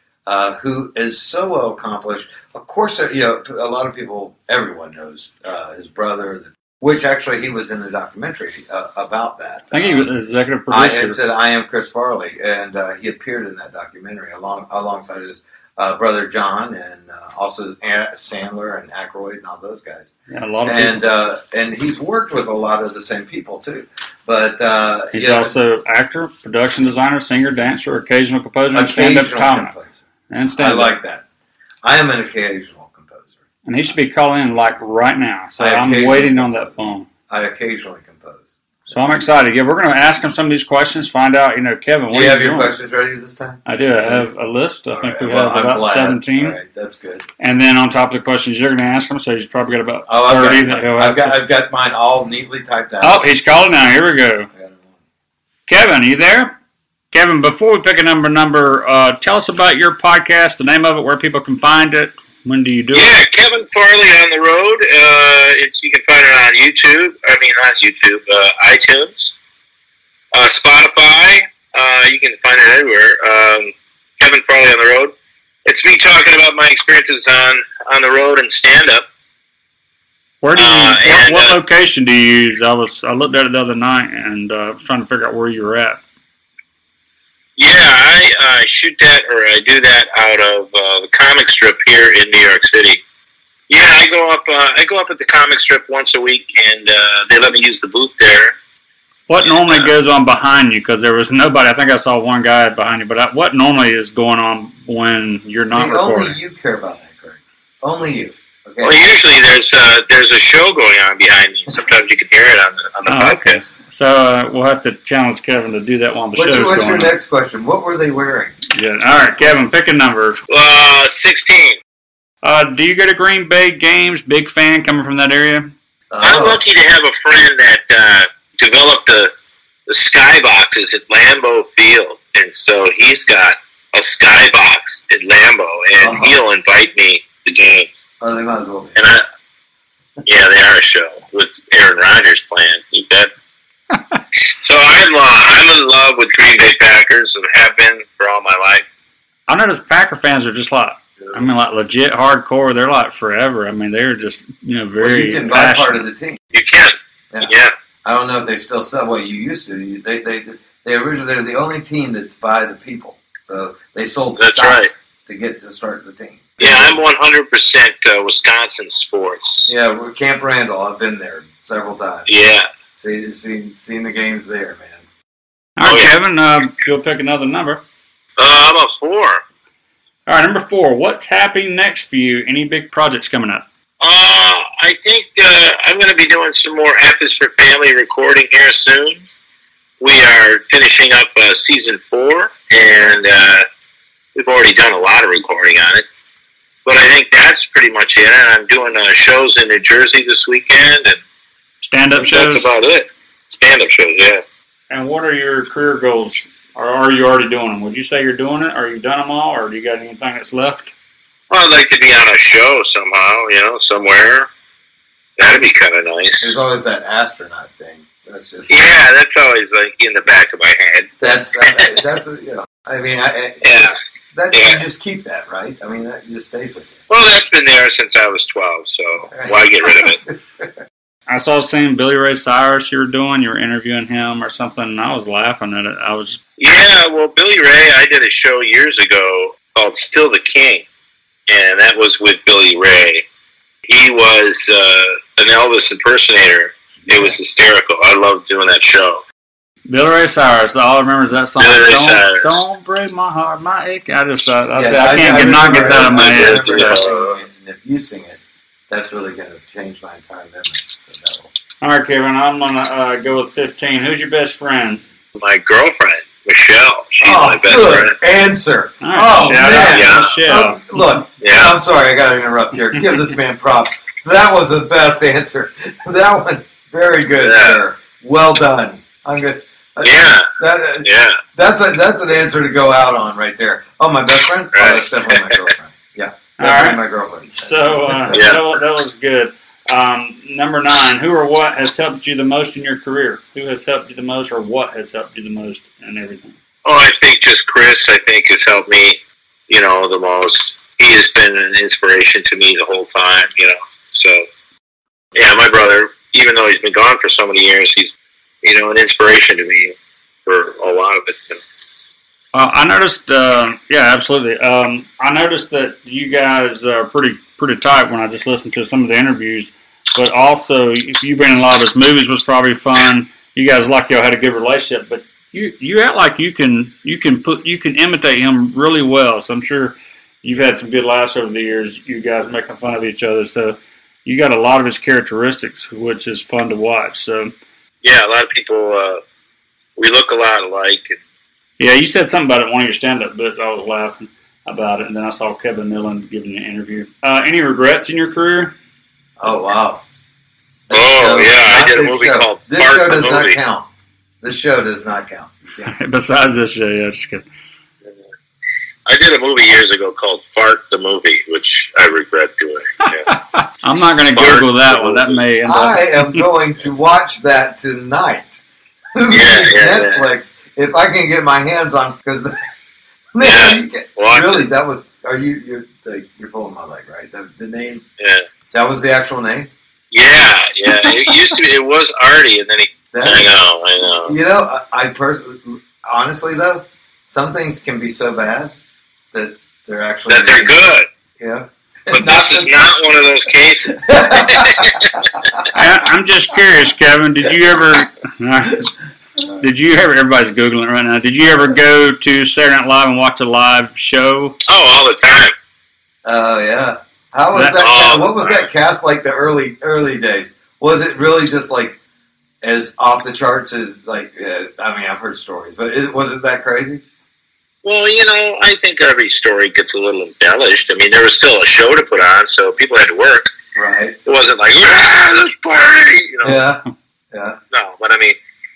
uh, who is so well accomplished. Of course, uh, you know a lot of people, everyone knows uh, his brother, which actually he was in the documentary uh, about that. I think he was the executive I producer. had said I am Chris Farley, and uh, he appeared in that documentary along alongside his uh, brother John, and uh, also Ann- Sandler and Aykroyd and all those guys. Yeah, a lot of people. And uh, and he's worked with a lot of the same people too. But uh, He's you know, also actor, production designer, singer, dancer, occasional composer, and stand-up occasional comic. composer. And I stand-up. like that. I am an occasional composer. and he should be calling in like right now. So I I'm occasionally- waiting on that phone. I occasionally compose. So I'm excited. Yeah, we're going to ask him some of these questions. Find out, you know, Kevin. Do what you are have your doing? questions ready this time? I do. I have a list. I All think right, we well, have I'm about glad. 17. All right, that's good. And then on top of the questions you're going to ask him, so he's probably got about Oh, I've 30 got, that he'll have. I've got, to- I've got mine all neatly typed out. oh, he's calling now. Here we go. I got them all. Kevin, you there? Kevin, before we pick a number, number, uh, tell us about your podcast, the name of it, where people can find it. When do you do Yeah, Kevin Farley on the road. Uh, it's, you can find it on YouTube. I mean, not YouTube, uh, iTunes, uh, Spotify. Uh, you can find it anywhere. Um, Kevin Farley on the road. It's me talking about my experiences on on the road and stand up. it? Where do you? uh, what, and, what uh, location do you use? I was I looked at it the other night and uh, I was trying to figure out where you were at. Yeah, I uh, shoot that or I do that out of uh, the comic strip here in New York City. Yeah, I go up. Uh, I go up at the comic strip once a week, and uh, they let me use the booth there. What normally uh, goes on behind you? Because there was nobody. I think I saw one guy behind you. But I, what normally is going on when you're not See, recording? Only you care about that, Craig. Only you. Okay. Well, usually there's a, there's a show going on behind me. Sometimes you can hear it on the on the Oh, okay. podcast. So uh, we'll have to challenge Kevin to do that while the what's show's your, what's going. your on. next question? What were they wearing? Yeah. All right, Kevin, pick a number. Uh, sixteen. Uh, do you go to Green Bay games? Big fan coming from that area. I'm Oh, lucky to have a friend that uh, developed the the skyboxes at Lambeau Field, and so he's got a skybox at Lambeau, and Uh-huh. he'll invite me to games. oh, they might as well be. And I, yeah, they are a show with Aaron Rodgers playing. You bet. so I'm uh, I'm in love with Green Bay Packers and have been for all my life. I noticed Packer fans are just like, I mean, like legit hardcore. They're like forever. I mean, they're just you know Well, very you can buy passionate. part of the team. You can, Yeah. yeah. I don't know if they still sell what you used to. You- They they they originally they're the only team that's by the people, so they sold That's stock right. to get to start the team. Yeah, I'm 100% uh, Wisconsin sports. Yeah, we're Camp Randall. I've been there several times. Yeah. See, seen seen the games there, man. All right, Oh, yeah. Kevin, uh, you'll pick another number. Uh, I'm a four. All right, number four. What's happening next for you? Any big projects coming up? Uh, I think uh, I'm going to be doing some more F is for Family recording here soon. We are finishing up uh, season four, and uh, we've already done a lot of recording on it. But I think that's pretty much it. And I'm doing uh, shows in New Jersey this weekend, and Stand up shows. that's about it. Stand up shows, yeah. And what are your career goals? Or are you already doing them? Would you say you're doing it? Are you done them all? Or do you got anything that's left? Well, I'd like to be on a show somehow, you know, somewhere. That'd be kind of nice. There's always that astronaut thing. That's just Yeah, that's always like in the back of my head. that's uh, that's a, you know. I mean, I, I, Yeah. that you Yeah. just keep that, right? I mean, that just stays with you. Well, that's been there since I was 12, so why get rid of it? I saw seeing Billy Ray Cyrus you were doing, you were interviewing him or something, and I was laughing at it. I was Yeah, well, Billy Ray, I did a show years ago called Still the King, and that was with Billy Ray. He was uh, an Elvis impersonator. It was hysterical. I loved doing that show. Billy Ray Cyrus. All I remember is that song. Billy Ray don't, Cyrus. don't break my heart, my ache. I just uh, I, Yeah, I can't get, remember not get that out of my I head. remember so- singing it, and if you sing it, that's really going to change my entire memory. So that will- All right, Kevin, I'm gonna uh, go with 15. Who's your best friend? My girlfriend, Michelle. She's oh, my best good friend. answer. All right, oh shout man, out to Michelle. Um, look, Yeah. I'm sorry, I got to interrupt here. Give this man props. That was the best answer. That one, very good, Yeah. sir. Well done. I'm good. Uh, Yeah. That, uh, Yeah. that's a, that's an answer to go out on right there. Oh, my best friend. Oh, that's definitely my girlfriend. Yeah, All definitely right. my girlfriend. So uh, Yeah. that, wa- that was good. Um, number nine, who or what has helped you the most in your career? Who has helped you the most, or what has helped you the most, and everything? Oh, I think just Chris, I think, has helped me, you know, the most. He has been an inspiration to me the whole time, you know. So, yeah, my brother, even though he's been gone for so many years, he's, you know, an inspiration to me for a lot of it. you know. Uh, I noticed, uh, yeah, absolutely. Um, I noticed that you guys are pretty pretty tight when I just listened to some of the interviews. But also, if you bring in a lot of his movies was probably fun. You guys like y'all had a good relationship, but you you act like you can you can put you can imitate him really well. So I'm sure you've had some good laughs over the years. You guys making fun of each other, so you got a lot of his characteristics, which is fun to watch. So Yeah, a lot of people, uh, we look a lot alike. Yeah, you said something about it in one of your stand-up bits. I was laughing about it, and then I saw Kevin Millen giving you an interview. Uh, any regrets in your career? Oh wow. Oh, This show yeah, I does did a not- movie this show- called This Bark show the does not Movie. count. This show does not count. Yeah. Besides this show, yeah, just kidding. I did a movie years ago called Fart the Movie, which I regret doing. Yeah. I'm not going to Google that one. That may uh, end up. I am going to watch that tonight. yeah, yeah. Netflix, if I can get my hands on, because man, Yeah, you get- watch really, it. that was. Are you you're like, you're pulling my leg, right? The, the name Yeah. that was the actual name. Yeah, yeah. It used to be. It was Artie, and then he. That, I know, I know. You know, I, I personally, honestly though, some things can be so bad that they're actually that they're good. Yeah, But Not this is this- not one of those cases. I, I'm just curious, Kevin. Did you ever? did you ever? Everybody's googling it right now. Did you ever go to Saturday Night Live and watch a live show? Oh, all the time. Oh yeah. How was That- that? Oh, what was that cast like the early early days? Was it really just like as off the charts as like? Uh, I mean, I've heard stories, but it, was it that crazy? Well, you know, I think every story gets a little embellished. I mean, there was still a show to put on, so people had to work. Right. It wasn't like, yeah, this party, you know. Yeah. No, but I mean,